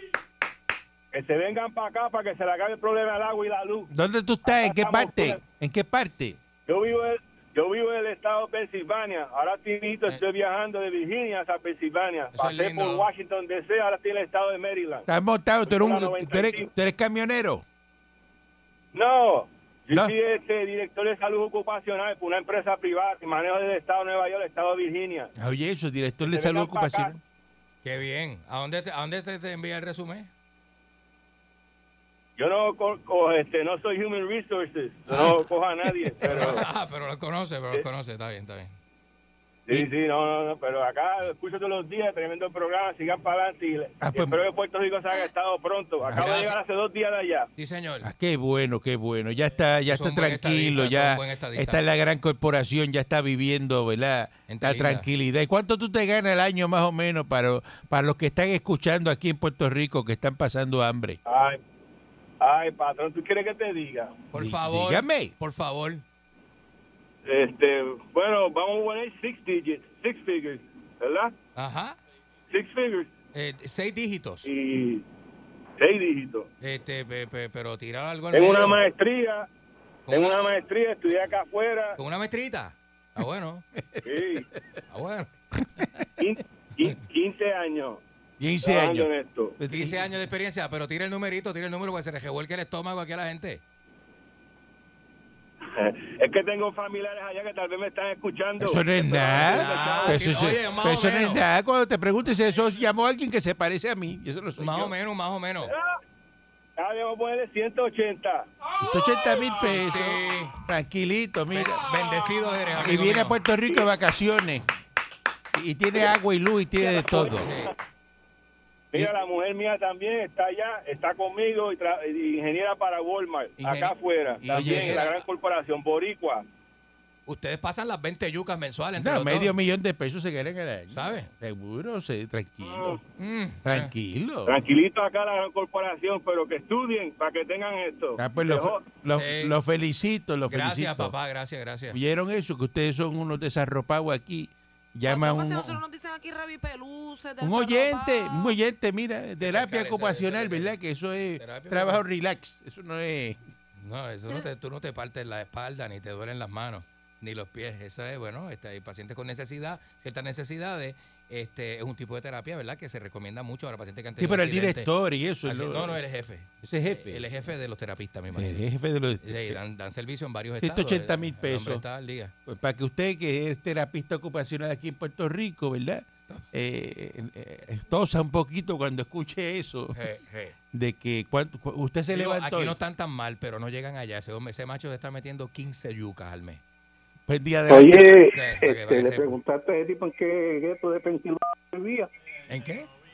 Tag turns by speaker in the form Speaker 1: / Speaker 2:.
Speaker 1: Que se vengan para acá para que se le acabe el problema del agua y la luz.
Speaker 2: ¿Dónde tú estás? ¿En qué
Speaker 1: Estamos
Speaker 2: parte?
Speaker 1: fuera.
Speaker 2: ¿En qué parte?
Speaker 1: Yo vivo en, yo vivo en el estado de Pensilvania. Ahora tinito, estoy viajando de Virginia hasta Pensilvania.
Speaker 3: Eh. Eso es
Speaker 1: Pasé
Speaker 3: lindo.
Speaker 1: por Washington DC, ahora estoy en el estado de Maryland.
Speaker 2: ¿Estás montado? ¿Tú eres, un-
Speaker 1: Hola, 95.
Speaker 2: tú eres- tú eres camionero?
Speaker 1: No, yo
Speaker 2: No.
Speaker 1: soy este, director de salud ocupacional por una empresa privada que manejo desde el estado de Nueva York, el estado de Virginia.
Speaker 2: Oye, eso, director de
Speaker 1: Que
Speaker 2: salud
Speaker 1: vengan pa' acá.
Speaker 2: ocupacional.
Speaker 3: Qué bien. ¿A dónde te, a dónde te, te envía el resumen?
Speaker 1: Yo no, co- co- este, no soy Human Resources,
Speaker 2: Ah.
Speaker 1: no cojo a nadie, pero...
Speaker 3: Ah, pero lo conoce, pero lo conoce. Está bien, está bien.
Speaker 1: Sí, sí, no, no, no, pero acá lo escucho todos los días, tremendo programa, sigan para adelante y,
Speaker 2: Ah,
Speaker 1: y
Speaker 2: pues-
Speaker 1: espero que Puerto Rico se haga estado pronto. Acabo de
Speaker 3: Gracias.
Speaker 1: llegar hace dos días de allá.
Speaker 3: Sí, señor.
Speaker 2: Ah, qué bueno, qué bueno. Ya está, ya
Speaker 3: Es
Speaker 2: está
Speaker 3: un buen
Speaker 2: tranquilo,
Speaker 3: estadista, es
Speaker 2: ya
Speaker 3: un buen estadista.
Speaker 2: está en la gran corporación, ya está viviendo, ¿verdad?
Speaker 3: Gente
Speaker 2: la
Speaker 3: linda.
Speaker 2: tranquilidad. ¿Y cuánto tú te ganas al año más o menos para, para los que están escuchando aquí en Puerto Rico que están pasando hambre?
Speaker 1: Ay, ay, patrón, ¿tú quieres que te diga?
Speaker 3: Por
Speaker 2: Di-
Speaker 3: favor.
Speaker 2: dígame.
Speaker 3: Por favor.
Speaker 1: Este, bueno, vamos a poner six digits, six figures, ¿verdad?
Speaker 3: Ajá.
Speaker 1: Six figures
Speaker 3: Eh, seis dígitos.
Speaker 1: y seis dígitos.
Speaker 3: Este, pe- pe- pero tirar algo al
Speaker 1: Tengo
Speaker 3: medio.
Speaker 1: una maestría,
Speaker 3: Con
Speaker 1: tengo
Speaker 3: una-
Speaker 1: una maestría, estudié acá afuera.
Speaker 3: Con una maestrita. Ah, bueno.
Speaker 1: Sí,
Speaker 3: Ah, bueno.
Speaker 1: quin- quin- 15 años
Speaker 2: 15
Speaker 1: trabajando
Speaker 2: años.
Speaker 1: en esto.
Speaker 3: 15 años de experiencia, pero tira el numerito, tira el número para que se le revuelque el estómago aquí a la gente.
Speaker 1: Es que tengo familiares allá que tal vez me están escuchando.
Speaker 2: Eso no es nada.
Speaker 3: Ah,
Speaker 2: Eso, es-
Speaker 3: oye, más
Speaker 2: pero eso
Speaker 3: o
Speaker 2: no es
Speaker 3: menos.
Speaker 2: nada. Cuando te preguntes eso, llamó a alguien que se parece a mí. y Eso no soy
Speaker 3: Más
Speaker 2: yo.
Speaker 3: o menos, más o menos.
Speaker 1: Ah, debemos ponerle 180.
Speaker 2: 180 mil pesos.
Speaker 3: Sí.
Speaker 2: Tranquilito, mira.
Speaker 3: Bendecido eres,
Speaker 2: Y
Speaker 3: amigo
Speaker 2: viene a
Speaker 3: mío.
Speaker 2: Puerto Rico de vacaciones. Y y tiene agua y luz y tiene de todo.
Speaker 3: Sí.
Speaker 1: Mira, la mujer mía también está allá, está conmigo, y tra- y ingeniera para Walmart,
Speaker 3: Ingeni-
Speaker 1: acá afuera,
Speaker 3: y
Speaker 1: también en
Speaker 3: ingeniera-
Speaker 1: la gran corporación Boricua.
Speaker 3: Ustedes pasan las 20 yucas mensuales. entre
Speaker 2: No,
Speaker 3: los dos.
Speaker 2: medio millón de pesos se ganan al año.
Speaker 3: ¿Sabe?
Speaker 2: Seguro, sí, tranquilo.
Speaker 3: Mm.
Speaker 2: Tranquilo.
Speaker 1: Tranquilito acá la gran corporación, pero que estudien para que tengan esto.
Speaker 2: Ah, pues lo,
Speaker 1: Mejor.
Speaker 2: lo-
Speaker 3: Sí.
Speaker 2: lo felicito, lo
Speaker 3: Gracias,
Speaker 2: felicito.
Speaker 3: papá, gracias, gracias.
Speaker 2: ¿Vieron eso? Que ustedes son unos desarropados aquí. Llama a
Speaker 4: Llama
Speaker 2: un,
Speaker 4: Nosotros nos dicen aquí rabipeluces,
Speaker 2: un oyente, un
Speaker 4: desarropados.
Speaker 2: oyente, mira, terapia
Speaker 3: Ese- ese-
Speaker 2: ocupacional,
Speaker 3: ese-
Speaker 2: ¿verdad? Que eso es
Speaker 3: Terapia
Speaker 2: trabajo
Speaker 3: ocupacional.
Speaker 2: relax. Eso no es.
Speaker 3: No, eso no te- tú no te partes la espalda, ni te duelen las manos, ni los pies. Eso es, bueno, este, hay pacientes con necesidad, ciertas necesidades. Este, es un tipo de terapia, ¿verdad? Que se recomienda mucho para pacientes que han
Speaker 2: Sí,
Speaker 3: tenido
Speaker 2: pero el
Speaker 3: accidentes.
Speaker 2: director y eso.
Speaker 3: Así-
Speaker 2: lo-
Speaker 3: no, no, él es jefe.
Speaker 2: Ese es jefe.
Speaker 3: Él es jefe de los terapistas, me
Speaker 2: el
Speaker 3: imagino.
Speaker 2: jefe de los.
Speaker 3: Sí, dan, dan servicio en varios
Speaker 2: 180
Speaker 3: estados.
Speaker 2: mil
Speaker 3: El hombre
Speaker 2: pesos.
Speaker 3: está al día.
Speaker 2: Pues para que usted, que es terapista ocupacional aquí en Puerto Rico, ¿verdad? Eh, eh, tosa un poquito cuando escuche eso,
Speaker 3: Je, je.
Speaker 2: de que cuánto, cu- usted se
Speaker 3: Eh. Digo,
Speaker 2: levantó
Speaker 3: aquí
Speaker 2: y-
Speaker 3: no están tan mal, pero no llegan allá. Ese, hombre, ese macho se está metiendo 15 yucas al mes.
Speaker 2: pues, día de la-
Speaker 5: Oye,
Speaker 3: Sí, para que- para que
Speaker 5: este, le
Speaker 3: sepa.
Speaker 5: preguntaste a ese tipo en qué gueto de Pensilvania vivía.
Speaker 3: ¿En qué?